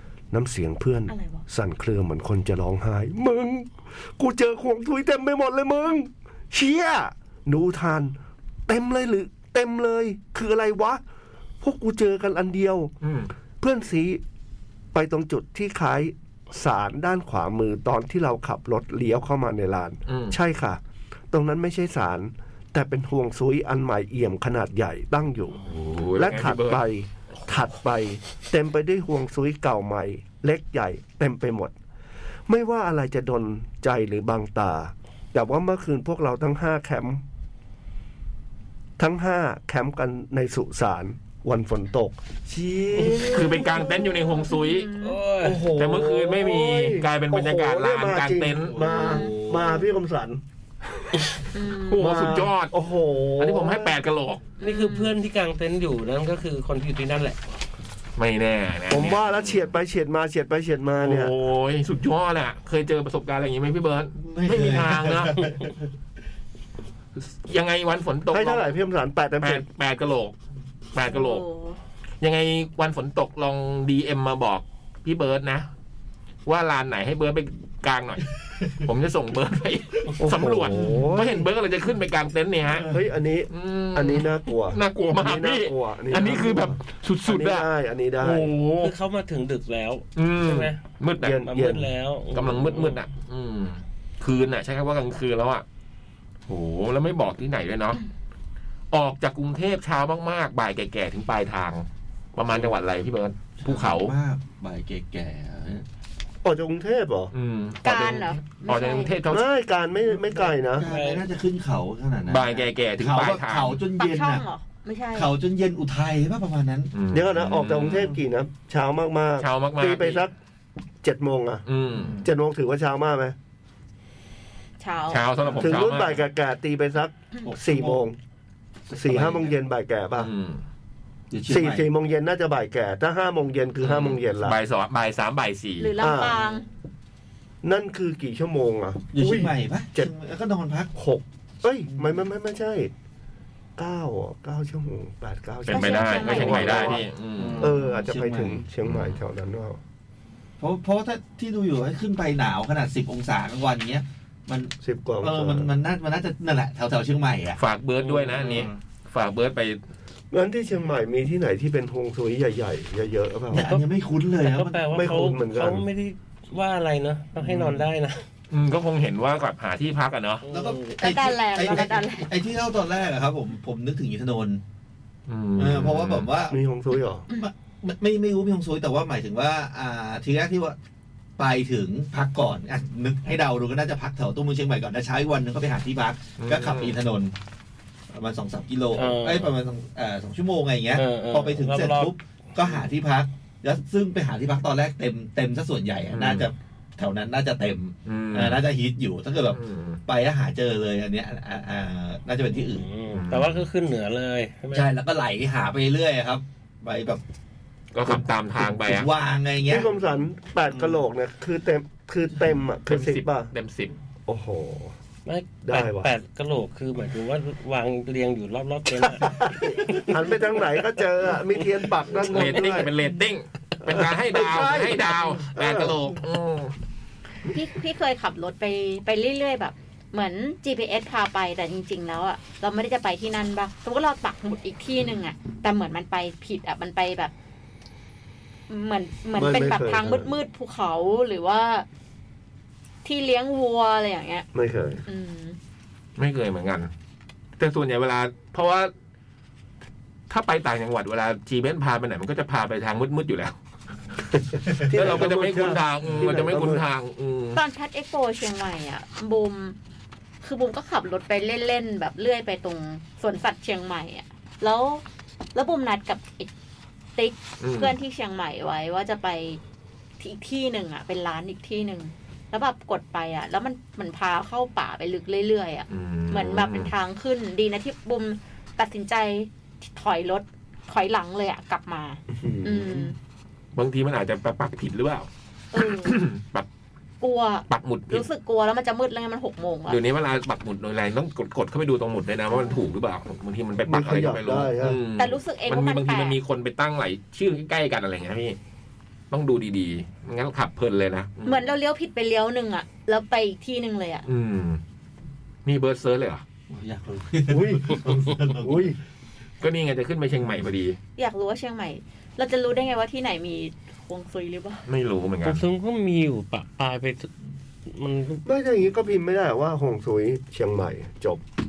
น้ำเสียงเพื่อน อะไรวะ สั่นเครือเหมือนคนจะร้องไห้ มึง กูเจอขวงทุยเต็มไปหมดเลยมึง เชี่ยหนูทาน เต็มเลยหรือ เต็มเลย คืออะไรวะ พวกกูเจอกันอันเดียว อืม เพื่อนสีไปตรงจุดที่คล้ายสารด้านขวามือตอนที่เราขับรถเลี้ยวเข้ามาในลาน อืม ใช่ค่ะ ตรงนั้นไม่ใช่สาร แต่เป็นห่วงซุยอันใหม่เอี่ยมขนาดใหญ่ตั้งอยู่ โอ้โห และ วไง ถัด พี่เบิร์ ไป ถัดไป เต็มไปด้วยห่วงซุยเก่าใหม่ เล็กใหญ่ เต็มไปหมด ไม่ว่าอะไรจะดนใจหรือบังตา แต่ว่าเมื่อคืนพวกเราทั้งห้าแคมป์ทั้งห้าแคมป์กันในสุสานวันฝนตก ชี้ คือเป็นกลางเต็นท์อยู่ในฮวงซุย โอ้โห แต่เมื่อคืนไม่มีกลายเป็นบรรยากาศลาน โอ้โหม กลาง จริ เต็นท์ มา มาพี่คมสัน อืม โอ้โห มา สุดยอด โอ้โห อันนี้ผมให้แปดกะโหลก นี่คือเพื่อนที่กางเต็นท์อยู่นั่นก็คือคนที่อยู่ที่นั่นแหละ ไม่แน่นะ ผมว่าแล้วเฉียดไปเฉียดมาเฉียดไปเฉียดมาเนี่ย โอ้ยสุดยอดแหละเคยเจอประสบการณ์อะไรอย่างงี้ไหมพี่เบิร์ต ไม่ ไม่ เคย มีทางนะยังไงวันฝนตก ให้เท่าไหร่พี่คมสันแปดเต็ม แป สิ ด บ แปดกะโหลกแปดกะโหลก อ้ห ยังไงวันฝนตกลองดีเอ็มมาบอกพี่เบิร์ตนะ ว่าลานไหนให้เบิร์ตไปกลางหน่อย ผมจะส่งเบิร์ตไปสำรวจ โอ้โห เพราะเห็นเบิร์ตเราจะขึ้นไปกลางเต็นท์เนี่ยฮะ เฮ้ยอันนี้ อืม อันนี้น่ากลัว น่ากลัวมาก อันนี้ พี่ น่ากลัวอันนี้ อันนี้คือแบ น่า บ กลั สุดๆอะ อันนี้ได้ อันนี้ได้ โอ้โห คือเขามาถึงดึกแล้ว อืม ใช่ไหม มืดอะ เย็น มามืดแล้ว กำลังมืดๆอะอืม คืนอะใช้คำว่ากลางคืนแล้วอะโอ้โหแล้วไม่บอกที่ไหนด้วยเนาะออกจากกรุงเทพเช้ามากๆบ่ายแก่ๆถึงปลายทาง ประมาณจังหวัดอะไรพี่เบิร์ตภูเขา มากบ่ายแก่ๆ ออกจากกรุงเทพเหรอ อืม การเหรอ ออกจากกรุงเทพเขา ไม่การไม่ไม่ไกลนะ ไม่น่าจะขึ้นเขาขนาดนั้น บ่ายแก่ๆถึง เขา ปลาย แบบ ทาง เขาจน ปัก เย็น ช่อง อ่ะ เหรอ ไม่ใช่ เขาจนเย็นอุทัยป่ะประมาณนั้น อืม เดี๋ยวก่อนนะ ออกจากกรุงเทพกี่นะเช้ามาก เช้ามาก ๆ ๆ ตีไปสักเจ็ดโมงอะ อืม เจ็ดโมงถือว่าเช้ามากไหม เช้า เช้าสำหรับผม ถึง เช้า รุ่น มา บ่าย ก แก่ๆตีไปสักสี่โมงสี่ห้าโมงเย็นบ่ายแก่ป่ะ อืม เดี๋ยวเชียง สี่ ใหม่ สี่โมงเย็นน่าจะบ่ายแก่ถ้าห้าโมงเย็นคือห้าโมงเย็นละ บ่ายสองบ่ายสามบ่ายสี่ หรือลำปาง นั่นคือกี่ชั่วโมงอะ เดี๋ยว อุ้ เชี ย ยงใหม่ปะ เจ็ด แล้วก็นอนพัก หกเอ้ยไม่ไม่ไม่ไม่ใช่เก้าเหรอเก้าชั่วโมงแปดเก้า เป็ ชั่ น วโม ไป ง ได้ ไป ก็ เชี เชียยงงใหใหม่ ม่ได้พี่อืม เออ อาจจะไปถึงเชียงใหม่แถวนั้นว่า เพราะเพราะถ้าที่ดูอยู่ให้ขึ้นไปหนาวขนาดสิบองศากลางวันเงี้ย มัน สิบกว่าอง เออ ศา มันมันน่ามันน่าจะนั่นแหละแถวแถวๆเชียงใหม่อ่ะ ฝากเบิร์ดด้วยนะอันนี้ ฝากเบิร์ดไป งั้นที่เชียงใหม่มีที่ไหนที่เป็นฮวงซุยใหญ่ๆเยอะๆเปล่า แต่อันนี้ไม่คุ้นเลย แต่ นะ ก็ มัน แปลว่า ไม่ เขา คุ้นเหมือนกัน เขาไม่ได้ว่าอะไรเนอะต้องให้นอนได้นะ อืมก็คงเห็นว่ากับหาที่พักอะเนาะ แล้วก็ แล้วด้านแรง ไอ้ แล้วด้านแรง ไอ้ที่เล่าตอนแรกอะครับ ผมผมนึกถึงอินทนนท์ อืม เออเพราะว่าแบบว่า มีฮวงซุยเหรอ ไม่ไม่ไม่รู้มีฮงซุยแต่ว่าหมายถึงว่า อ่าทีแรกที่ว่าไปถึงพักก่อนอ่ะนึกให้เดาดูก็น่าจะพักแถวตัวเมืองเชียงใหม่ก่อนนะเช้าอีกวันหนึงก็ไปหาที่พัก ก็ขับไปอินทนนท์ประมาณสองสามกิโลไอ้ยประมาณสองเอ่อสองชั่วโมงอะไรอย่างเงี้ย เเ พอไปถึงเสร็จปุ๊บก็หาที่พัก แล้วซึ่งไปหาที่พักตอนแรกเต็มเต็มซะส่วนใหญ่อะน่าจะแถวนั้นน่าจะเต็ม อืม เออน่าจะฮิตอยู่ถ้าเกิดแบบ อืม ไปแล้วหาเจอเลยอันเนี้ยอ่าอ่าน่าจะเป็นที่อื่น อืมแต่ว่าก็ขึ้นเหนือเลยใช่ไหม ใช่แล้วก็ไหลหาไปเรื่อยอะครับ ไปแบบ ก็ขับตามทางไป ขุ อะ ดวางอะไรเงี้ พี่ ย คมสันแปดกะโหลกเนี่ยคือเต็มคือเต็มอ่ะคือสิบป่ะ เต็มสิบ โอ้โห ไม่ ได้ แปด ว่ะ แปดกะโหลกคือหมายถึงว่าวางเรียงอยู่รอบๆเต็นท์อะ หันไปทางไหนก็เจออะมีเทียนปักด้านบ เร น ต ด้ ติ้ง วย เป็นเรตติ้งเป็นการให้ดาว ไม่ใช่ ให้ดาวแปดกะโหลกอืม พี่พี่เคยขับรถไปไปเรื่อยๆแบบ เหมือน GPS พาไปแต่จริง ๆ แล้วอะเราไม่ได้จะไปที่นั่นปะสมมติเราปักหมุดอีกที่หนึ่งอะแต่เหมือนมันไปผิดอะมันไปแบบ เหมือนเหมือน ไม่ เป็นแบบ ไม่เคย ทาง เคย มืดๆภูเขาหรือว่า ที่เลี้ยงวัวอะไรอย่างเงี้ย ไม่เคย อืม ไม่เคยเหมือนกัน แต่ส่วนใหญ่เวลา เพราะว่า ถ้าไปต่างจังหวัดเวลาจีเบนพาไปไหนมันก็จะพาไปทางมืดๆอยู่แล้วแล้วเราก็จะไม่คุ้นทางอืมเราจะไม่คุ้นทาง อืม ตอนแพทเอ็กโปเชียงใหม่อ่ะบุมคือบุมก็ขับรถไปเล่นๆแบบเลื่อยไปตรงสวนสัตว์เชียงใหม่อ่ะแล้วแล้วบุมนัดกับไอ้ติ๊ก อืม เพื่อนที่เชียงใหม่ไว้ว่าจะไปที่อีกที่หนึ่งอ่ะ เป็นร้านอีกที่หนึ่งแล้วแบบกดไปอ่ะ แล้วมันมันพาเข้าป่าไปลึกเรื่อยๆอ่ะ เหมือนแบบเป็นทางขึ้นดีนะที่บุมตัดสินใจถอยรถถอยหลังเลยอ่ะกลับมา อืม บางทีมันอาจจะปักผิดหรือเปล่า เออ ปัก กลัว ปักหมุดผิด รู้สึกกลัวแล้วมันจะมืดแล้วไงมันหกโมงแล้ว เดี๋ยวนี้เวลาปักหมุดโดยไรต้องกดกดเข้าไปดูตรงหมุดด้วยนะว่ามันถูกหรือเปล่าบางทีมันไปปักอะไรก็ไม่รู้ มันขยับได้ฮะ อืม แต่รู้สึกเอง มัน ว่า มี มัน บาง แป ที ลก มันมีคนไปตั้งหลายชื่อใกล้ๆกันอะไรอย่างเงี้ยพี่ต้องดูดีๆไม่งั้นขับเพลินเลยนะ เหมือนเราเลี้ยวผิดไปเลี้ยวหนึ่งอะแล้วไปอีกที่หนึ่งเลยอะ อืมนี่เบิร์ดเซิร์ชเลยเหรอ โอ้ยอยากรู้ อุ้ยอุ้ย ก็นี่ไงจะขึ้นไปเชียงใหม่พอดี อยากรู้ว่าเชียงใหม่ เราจะรู้ได้ไงว่าที่ไหนมีฮวงซุยหรือเปล่า ไม่รู้เหมือนกั แต่ น ซึงก็มีอยู่ปะปลายไปทุกมันก็ ไม่ใช่อย่างนี้ก็พิมพ์ไม่ได้ว่าหงสุยเชียงใหม่จบ